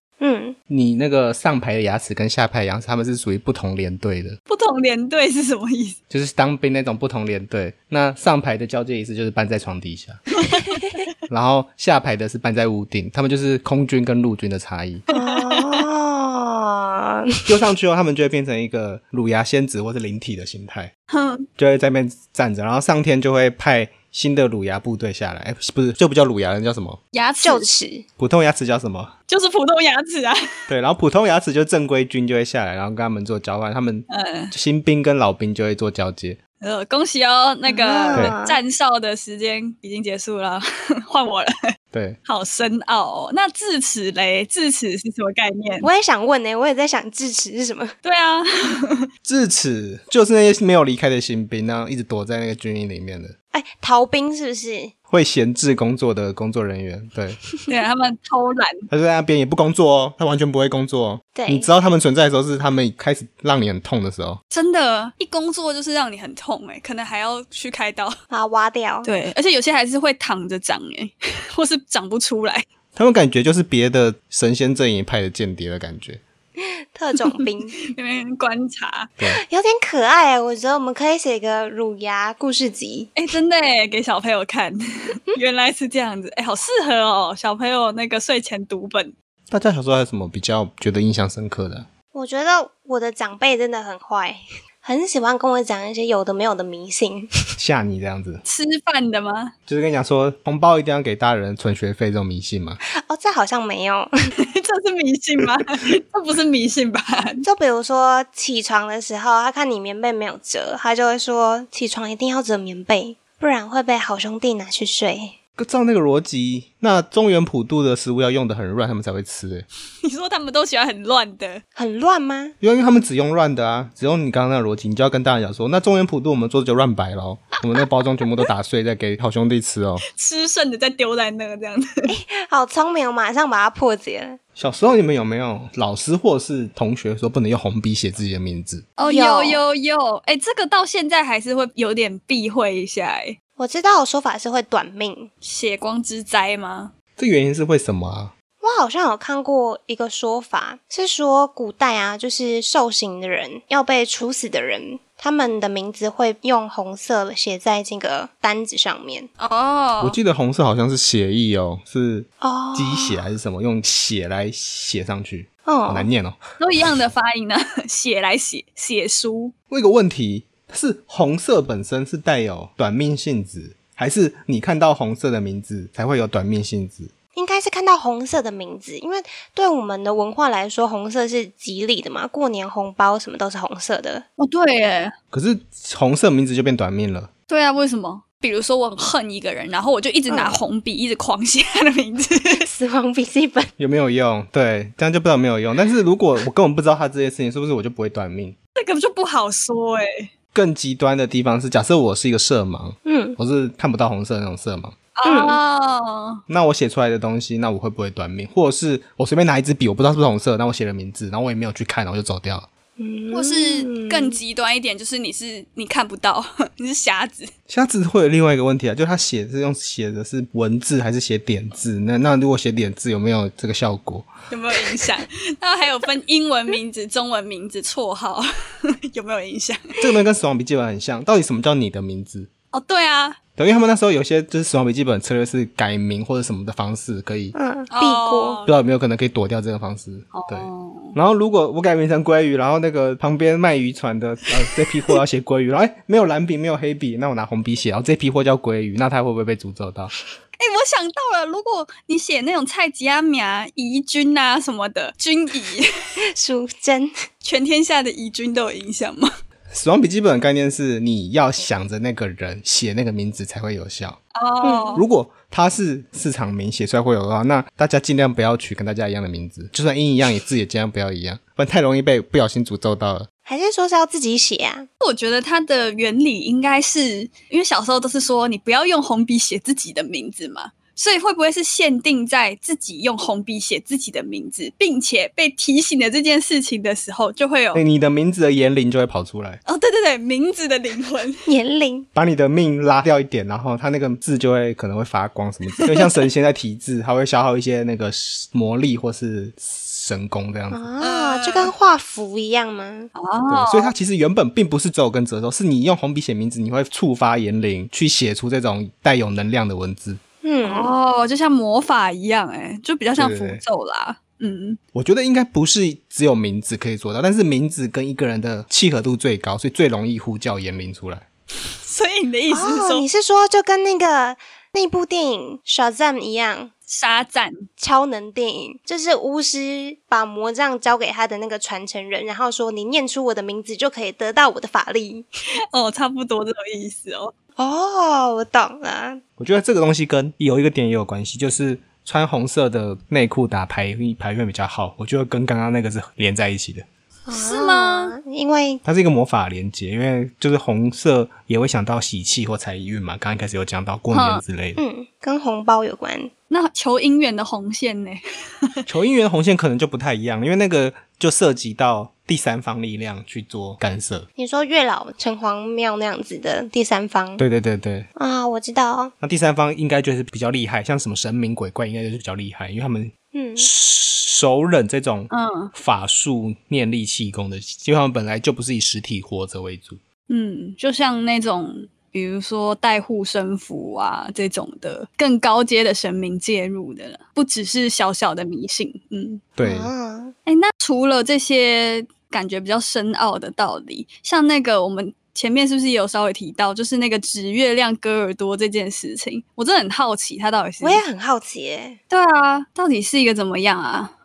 嗯，你那个上排的牙齿跟下排的牙齿，它们是属于不同连队的，不同连队是什么意 思？就是当兵那种不同连队。那上排的交接仪式就是搬在床底下，然后下排的是搬在屋顶，他们就是空军跟陆军的差异。 哦，丢上去后，他们就会变成一个乳牙仙子或是灵体的形态，哼，就会在那边站着，然后上天就会派新的乳牙部队下来。哎、不是，就不叫乳牙，那叫什么？牙齿臼齿，普通牙齿叫什么？就是普通牙齿啊。对，然后普通牙齿就正规军就会下来，然后跟他们做交换，他们 嗯新兵跟老兵就会做交接。呃，恭喜哦，那个啊 站哨的时间已经结束了，换我了。对，好深奥哦。那智齿嘞，智齿是什么概念？我也想问呢、欸我也在想智齿是什么。 对啊，至此就是那些没有离开的新兵，然后一直躲在那个军营里面的，哎，逃兵是不是？会闲置工作的工作人员。对，对啊他们偷懒，他就在那边也不工作哦，他完全不会工作哦。对你知道他们存在的时候，是他们开始让你很痛的时候。 真的，一工作就是让你很痛哎、可能还要去开刀。把它挖掉。对，而且有些还是会躺着长哎、 或是长不出来。他们感觉就是别的神仙阵营派的间谍的感觉，特种兵那边观察，有点可爱欸，我觉得我们可以写一个乳牙故事集。哎、真的哎，给小朋友看， 原来是这样子，哎、好适合哦，小朋友那个睡前读本。大家小时候还有什么比较觉得印象深刻的？我觉得我的长辈真的很坏，很喜欢跟我讲一些有的没有的迷信。 吓你这样子，吃饭的吗？ 就是跟你讲说红包一定要给大人存学费这种迷信嘛。哦，这好像没有。 这是迷信吗？这不是迷信吧？ 就比如说起床的时候，他看你棉被没有折，他就会说起床一定要折棉被，不然会被好兄弟拿去睡。照那个逻辑，那中原普渡的食物要用的很乱，他们才会吃、欸。你说他们都喜欢很乱的，很乱吗？因为他们只用乱的啊，只用你刚刚那个逻辑，你就要跟大家讲说，那中原普渡我们做的就乱摆 喽，哦我们那个包装全部都打碎，再给好兄弟吃哦。吃剩的再丢在那这样子。好聪明，我马上把它破解了。小时候你们有没有老师或是同学说不能用红笔写自己的名字？哦，有有有有，哎、这个到现在还是会有点避讳一下、哎，我知道我说法是会短命，血光之灾吗？这原因是为什么啊？我好像有看过一个说法，是说古代啊，就是受刑的人要被处死的人，他们的名字会用红色写在这个单子上面。哦我，记得红色好像是血意哦，是哦鸡血还是什么，用血来写上去，好哦难，念哦。都一样的发音呢、 写来写写书，我有个问题，是红色本身是带有短命性质，还是你看到红色的名字才会有短命性质？应该是看到红色的名字，因为对我们的文化来说，红色是吉利的嘛，过年红包什么都是红色的。 哦，对，哎，可是红色名字就变短命了。对啊，为什么？嗯比如说我很恨一个人，然后我就一直拿红笔、一直狂写他的名字，死亡笔记本，有没有用？对，这样就不知道有没有用。但是如果我根本不知道他这件事情，是不是我就不会短命？ 这个就不好说哎、更极端的地方是，假设我是一个色盲，嗯，我是看不到红色的那种色盲，哦，那我写出来的东西，那我会不会短命？或者是我随便拿一支笔，我不知道是不是红色，那我写了名字，然后我也没有去看，然后我就走掉了。或是更极端一点，就是你是你看不到， 你是瞎子，瞎子会有另外一个问题啊，就是他写是用写的是文字还是写点字？那那如果写点字有没有这个效果？有没有影 响？然后还有分英文名字、中文名字、绰号， 有没有影响？这个呢跟《死亡笔记本》很像，到底什么叫你的名字？哦，对啊，等于他们那时候有些就是《死亡笔记本》策略是改名或者什么的方式可以嗯，哦避过。不知道有没有可能可以躲掉这个方式。对，哦，然后如果我改名成鲑鱼，然后那个旁边卖渔船的呃这批货要写鲑鱼，然后哎没有蓝笔没有黑笔，那我拿红笔写，然后这批货叫鲑鱼，那他会不会被诅咒到？哎、我想到了，如果你写那种菜吉阿米啊、宜君啊什么的，君宜，淑珍， 全天下的宜君都有影响吗？死亡笔记本的概念是你要想着那个人写那个名字才会有效。哦，如果他是市场名写出来会有的话，那大家尽量不要取跟大家一样的名字，就算音一样，也字也尽量不要一样，不然太容易被不小心诅咒到了。还是说是要自己写啊？ 我觉得它的原理应该是因为小时候都是说你不要用红笔写自己的名字嘛，所以会不会是限定在自己用红笔写自己的名字，并且被提醒了这件事情的时候，就会有那哎你的名字的言灵就会跑出来，哦，对对对，名字的灵 魂年龄把你的命拉掉一点，然后他那个字就会可能会发光什么之类的，就像神仙在提字，他会消耗一些那个魔力或是神功这样子。啊，呃就跟画符一样吗？哦对，，所以它其实原本并不是只有跟折寿，是你用红笔写名字，你会触发言灵去写出这种带有能量的文字。嗯，哦，就像魔法一样，哎，就比较像对符对对咒啦。嗯，我觉得应该不是只有名字可以做到，但是名字跟一个人的契合度最高，所以最容易呼叫言灵出来。所以你的意思是哦，说你是说就跟那个那部电影《小赞》一样， 沙赞超能电影，就是巫师把魔杖交给他的那个传承人，然后说你念出我的名字就可以得到我的法力。哦，差不多这种意思哦。哦，我懂了，我觉得这个东西跟有一个点也有关系，就是穿红色的内裤打排排位比较好，我觉得跟刚刚那个是连在一起的。是吗啊？因为它是一个魔法连接，因为就是红色也会想到喜气或财运嘛，刚刚一开始有讲到过年之 类的。嗯，跟红包有关，那求姻缘的红线呢？求姻缘红线可能就不太一样，因为那个就涉及到第三方力量去做干涉。你说月老城隍庙那样子的第三方对对对对，啊，我知道，那第三方应该就是比较厉害，像什么神明鬼怪应该就是比较厉害，因为他们嗯，熟忍这种嗯法术、念力、气功的，因为他们本来就不是以实体活着为主。嗯，就像那种比如说带护身符啊这种的更高阶的神明介入的了，不只是小小的迷信。嗯，对，啊，哎，那除了这些感觉比较深奥的道理，像那个我们前面是不是也有稍微提到，就是那个指月亮割耳朵这件事情，我真的很好奇，它到底是我也很好奇耶，对啊，到底是一个怎么样啊？